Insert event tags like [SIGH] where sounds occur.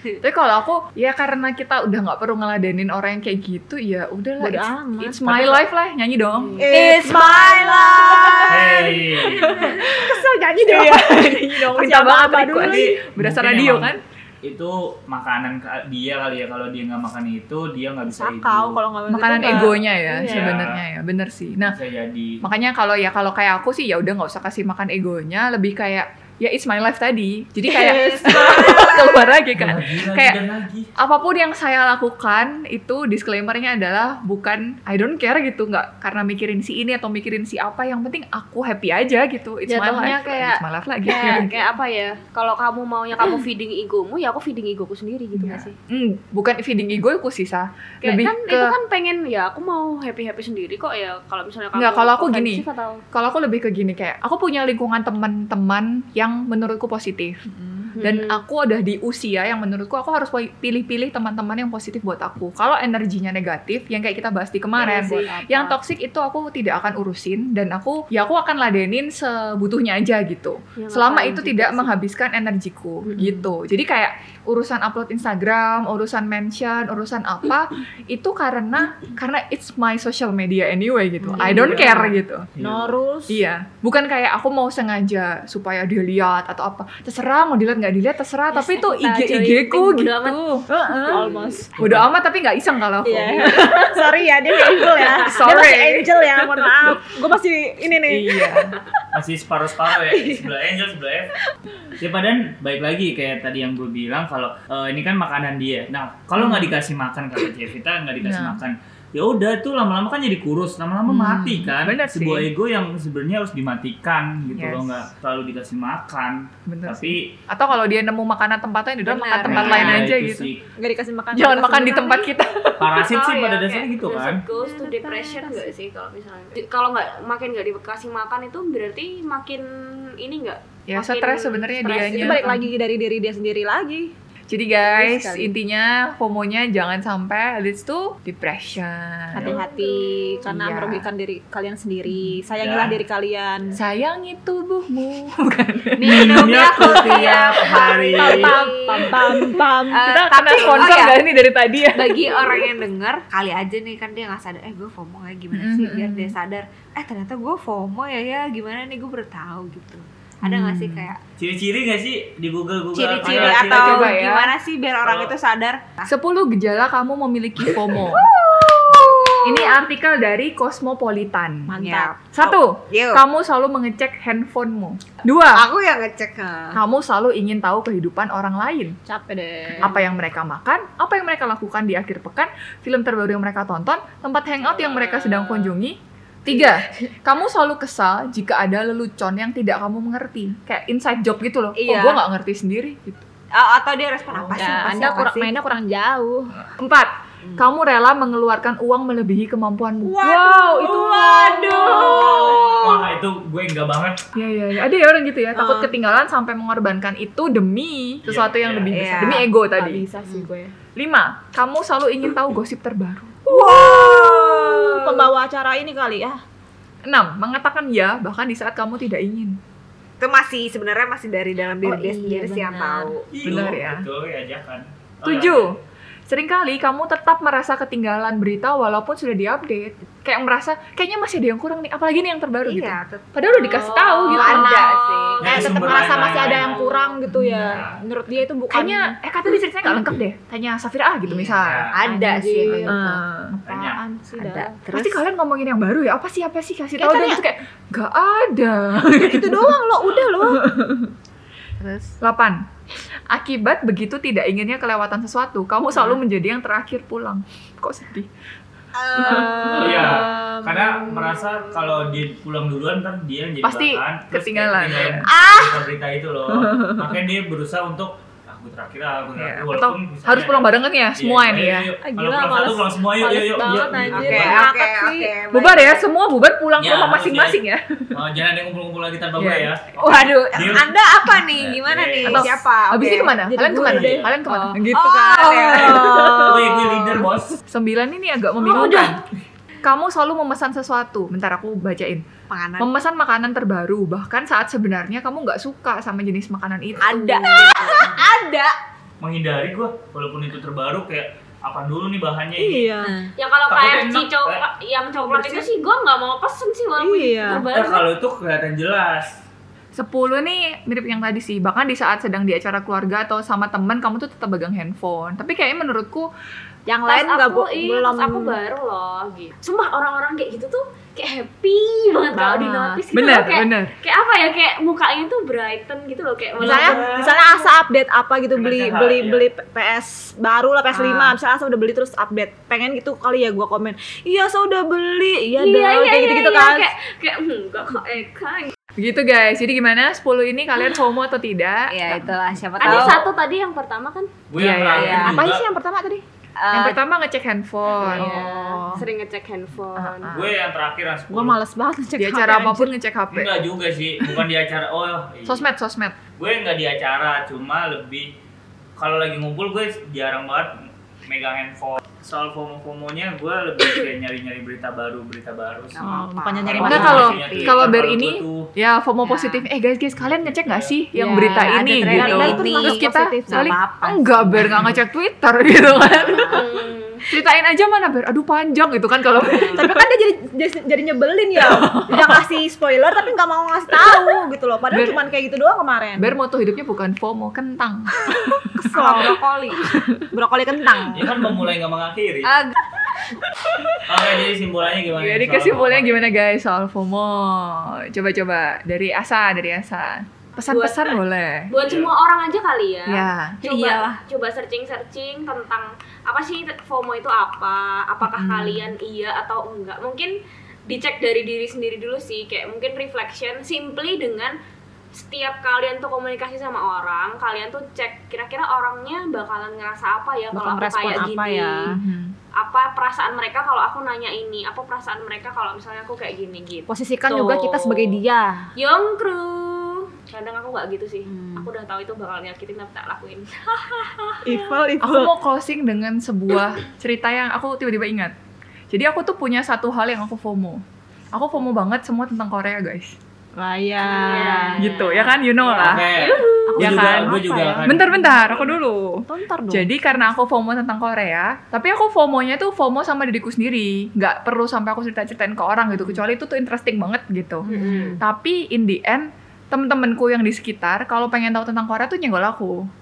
Tapi kalau aku ya karena kita udah nggak perlu ngeladenin orang yang kayak gitu ya udahlah. Bodo It's, amat. Iya. it's my life lah, nyanyi dong. It's my life. Gitu. Hey. Kesel nyanyi deh. Nyanyi dong. Perintah siapa banget apa adikku, dulu. adik. Berasa Mungkin radio emang kan? Itu makanan ka- dia kali ya kalau dia nggak makan itu dia nggak bisa Sakau hidup. kalau nggak begitu Makanan nggak- egonya ya Iya. sebenarnya ya, bener sih. Nah, bisa jadi. makanya kalau ya kalau kayak aku sih ya udah nggak usah kasih makan egonya, lebih kayak ya it's my life tadi. Jadi kayak [LAUGHS] keluar lagi kan. Lagi, lagi, Kayak- dan lagi. apapun yang saya lakukan itu disclaimernya adalah bukan I don't care gitu nggak karena mikirin si ini atau mikirin si apa yang penting aku happy aja gitu it's my Jatuhnya life kayak- it's my life gitu. lagi kayak kayak apa ya kalau kamu maunya kamu feeding egomu ya aku feeding egoku sendiri gitu Iya. nggak sih Hmm, bukan feeding ego aku sih Sa. kayak lebih kan ke itu kan pengen ya aku mau happy happy sendiri kok ya kalau misalnya kamu Nggak, kalau aku gini. offensive atau kalau aku lebih ke gini kayak aku punya lingkungan teman-teman yang menurutku positif dan Hmm. aku udah di usia yang menurutku aku harus pilih-pilih teman-teman yang positif buat aku kalau energinya negatif yang kayak kita bahas di kemarin Iya sih. yang toksik itu aku tidak akan urusin dan aku ya aku akan ladenin sebutuhnya aja gitu Ya, selama makanya itu gitu tidak sih. menghabiskan energiku Mm-mm. gitu jadi kayak urusan upload Instagram urusan mention urusan [LAUGHS] apa itu karena karena it's my social media anyway gitu I don't Iya. care gitu No rules. Iya, bukan kayak aku mau sengaja supaya dia lihat atau apa. Terserah mau dilihat nggak dilihat terserah, Ya, tapi itu kita IG cuy, IG ku bodo gitu. amat. Heeh. Almost. Bodo amat tapi nggak iseng kalau [LAUGHS] aku. Iya. Sorry ya, dia angel ya. Sorry. Dia masih angel ya, mohon maaf. Gue masih ini nih. Iya. masih separuh-separuh ya sebelah Angel sebelah F ya padahal baik lagi kayak tadi yang gue bilang kalau eh, ini kan makanan dia nah kalau nggak dikasih makan kalau Jevita nggak dikasih Nah. makan ya udah tuh lama-lama kan jadi kurus lama-lama Hmm, mati kan bener sih. sebuah ego yang sebenarnya harus dimatikan gitu Yes. loh nggak selalu dikasih makan Bener tapi Atau kalau dia nemu makanan tempatnya, dia udah Benar. makan tempat Nah, lain itu aja gitu. Oh, sih. Gak dikasih makan. Jangan makan di sebenarnya. tempat kita. [LAUGHS] parasit sih iya, Tahu pada ya, dasarnya kayak gitu does kan it goes to depression nggak sih kalau misalnya kalau nggak makin nggak dikasih makan itu berarti makin ini nggak Ya Makin stres sebenarnya stres. dianya. Itu balik lagi dari diri dia sendiri lagi. Jadi guys, Betul Iya sekali. intinya FOMO-nya jangan sampai leads to depression. hati-hati karena Iya. merugikan diri kalian sendiri sayangilah Ya. diri kalian Sayangi tubuhmu. Bukan. ya, Minumnya aku [LAUGHS] tiap hari. pam pam pam pam Eh, Kita kena sponsor oh ya, nggak ini dari tadi ya? bagi orang yang denger kali aja nih kan dia nggak sadar eh gue FOMO kayak gimana sih Mm-hmm. biar dia sadar eh ternyata gue FOMO ya ya gimana nih gue baru tahu gitu ada nggak sih Hmm. kayak Ciri-ciri gak sih di Google Google? ciri-ciri Ayo, kita atau coba ya. gimana sih biar orang Kalau- itu sadar 10 gejala kamu memiliki FOMO. Ini artikel dari Cosmopolitan. mantap Satu, yuk kamu selalu mengecek handphonemu. Dua, aku yang ngecek ha. kamu selalu ingin tahu kehidupan orang lain. capek deh Apa yang mereka makan, apa yang mereka lakukan di akhir pekan, film terbaru yang mereka tonton, tempat hangout yang mereka sedang kunjungi. Tiga, Iya. kamu selalu kesal jika ada lelucon yang tidak kamu mengerti. Kayak inside job gitu loh. Kok Iya. gue nggak ngerti sendiri gitu. A- Oh, atau dia respon apa sih Ya, apa sih, anda apa kurang sih? mainnya kurang jauh Empat, kamu rela mengeluarkan uang melebihi kemampuanmu. Hmm. Waduh, wow, itu waduh. Wah itu gue enggak banget. Iya iya iya. Ada ya orang gitu ya, takut ketinggalan sampai mengorbankan itu demi sesuatu yang Iya, lebih Ah. iya. besar, Iya. demi ego Nggak tadi. bisa sih gue Lima, kamu selalu ingin tahu gosip terbaru. Eh, pembawa acara ini kali ya Enam, mengatakan ya bahkan di saat kamu tidak ingin. itu masih sebenarnya masih dari dalam diri Oh, dia iya, sendiri sih yang benar. tahu Benar ya. Betul ya jangan. Oh, Tujuh, seringkali kamu tetap merasa ketinggalan berita walaupun sudah diupdate. Kayak merasa kayaknya masih ada yang kurang nih, apalagi nih yang terbaru gitu. iya tetap Padahal udah dikasih tahu Oh, gitu. Oh, ada sih Dari kayak tetap sumber merasa lain-lain. masih ada yang kurang gitu ya Nah. menurut dia itu bukan Kayaknya eh kata di ceritanya nggak Iya. lengkap deh. Tanya Safira ah gitu misalnya. Ya, ada sih Anjir. yang kayak gitu. Nah, Eh, Tanya. apaan sih ada dah terus Pasti kalian ngomongin yang baru ya, apa sih, apa sih, kasih Ya, tahu kan dong. ya. Itu kayak, gak ada. itu doang lo udah [LAUGHS] lo terus 8. Akibat begitu tidak inginnya kelewatan sesuatu, kamu Iya. selalu menjadi yang terakhir pulang. Kok sedih? eh, Iya. Karena merasa kalau dia pulang duluan kan dia yang jadi Pasti bahan, terus ketinggalan. Ah! dia ketinggalan berita itu [LAUGHS] loh. Makanya dia berusaha untuk aku terakhir ah, aku terakhir Ya, walaupun Atau misalnya- harus pulang barengan ya, Iya, semua ini ya. ayo, ayo, ayo. Ah, Kalau gila, pulang satu males- pulang semua yuk males yuk yuk. banget, Yuk. anjir. oke Ngakak oke sih. oke Bubar ya, semua bubar pulang ke Ya, rumah harus masing-masing ya. Oh, jangan ada yang ngumpul-ngumpul lagi tanpa gue Iya. ya. waduh Deal. anda apa nih gimana Oke. nih Atau siapa Habis ini Oke. kemana? Jadi Kalian gue kemana? deh. Kalian kemana? Oh. Gitu oh, iya, kan. ya. Gue gue Oh, iya, leader bos. Sembilan ini agak Oh, membingungkan. Kamu selalu memesan sesuatu. Bentar aku bacain. penganan Memesan makanan terbaru, bahkan saat sebenarnya kamu nggak suka sama jenis makanan itu. ada ada Menghindari gue walaupun itu terbaru kayak apa dulu nih bahannya ini. iya Ya kalau Takutnya KFC enak, coklat, yang coklat itu sih gue nggak mau pesen sih walaupun itu Iya. Eh, terbaru. kalau itu kelihatan jelas. 10 nih mirip yang tadi sih. Bahkan di saat sedang di acara keluarga atau sama teman kamu tuh tetap pegang handphone. Tapi kayaknya menurutku yang Pas lain nggak aku, bo- iya, belum pas aku baru loh gitu. Sumpah orang-orang kayak gitu tuh kayak happy banget kalau di Banget. notice gitu bener, loh, kayak, bener. kayak apa ya kayak mukanya tuh brighten gitu loh kayak misalnya walaupun- misalnya asa update apa gitu Kena beli sehat, beli iya. beli PS baru lah PS 5 Ah. misalnya asa udah beli terus update pengen gitu kali ya gua komen iya asa udah beli iya Iya, dah iya, kayak iya, gitu gitu iya, kan kayak kayak hmm, enggak kok Eka. gitu. Begitu gitu, guys. Jadi gimana 10 ini kalian FOMO atau tidak? ya itulah siapa Ada tahu satu tadi yang pertama kan Gue Iya, yang iya, terakhir iya. juga. Apa sih yang pertama tadi? yang Eh, pertama ngecek handphone. Iya, Oh. sering ngecek handphone. Ah, ah. Gue yang terakhir yang gua 10. males banget ngecek Di acara HP, apapun anjir. ngecek HP. Enggak juga sih, bukan di acara. Oh, iya. Sosmed, sosmed. Gue enggak di acara, cuma lebih kalau lagi ngumpul gue jarang banget megang handphone. Soal FOMO-FOMO-nya gue lebih kayak nyari-nyari berita baru, berita baru sih. Oh, bukannya nyari Iya, Enggak, makanan. kalau- Maksudnya Twitter, kalau ber gue ini, tuh Ya, FOMO Ya. positif. Eh guys, guys, kalian ngecek nggak sih yang Ya, berita ada ini trending gitu? ini. Terus kita Positif, nggak saling apa-apa. enggak ber nggak ngecek Twitter [LAUGHS] gitu kan. Hmm. Ceritain aja mana ber. Aduh panjang gitu kan kalau tapi kan dia jadi jadi, jadi nyebelin [LAUGHS] ya udah ngasih spoiler tapi nggak mau ngasih tahu gitu loh padahal Ber- cuman kayak gitu doang kemarin Ber moto hidupnya bukan FOMO, kentang. sama brokoli Gitu. brokoli kentang Ya kan memulai nggak mengakhiri. Ah. Eh, Oke, jadi simpulannya gimana? Jadi Soal Iya, kesimpulannya FOMO? Ya, gimana guys soal FOMO? Coba-coba dari Asa, dari Asa. Pesan-pesan boleh. Iya. Buat semua orang aja kali ya. Ya. Coba coba searching-searching tentang apa sih FOMO itu apa? Hmm. Apakah kalian iya atau enggak? Mungkin dicek dari diri sendiri dulu sih, kayak mungkin reflection simply dengan setiap kalian tuh komunikasi sama orang, kalian tuh cek kira-kira orangnya bakalan ngerasa apa ya Bakal kalau aku merespon kayak apa gini. ya? Mhm. Apa perasaan mereka kalau aku nanya ini? Apa perasaan mereka kalau misalnya aku kayak gini gitu. posisikan Tuh. juga kita sebagai dia Yongkru. kadang aku nggak gitu sih Hmm. aku udah tahu itu bakal nyakitin tapi tak lakuin Evil, Aku mau closing dengan sebuah cerita yang aku tiba-tiba ingat. Jadi aku tuh punya satu hal yang aku FOMO. Aku FOMO banget semua tentang Korea, guys. Iya. Ah. Layan. Gitu, ya kan? You know lah. Oke. Gua Ya juga, kan? gua juga Apa ya? akan- Bentar-bentar, aku dulu. Tontar dong. Jadi karena aku FOMO tentang Korea, tapi aku FOMO-nya tuh FOMO sama diriku sendiri. Nggak perlu sampai aku cerita-ceritain ke orang gitu, kecuali itu tuh interesting banget gitu. Tapi in the end, temen-temenku yang di sekitar, kalau pengen tahu tentang Korea tuh nyenggol aku.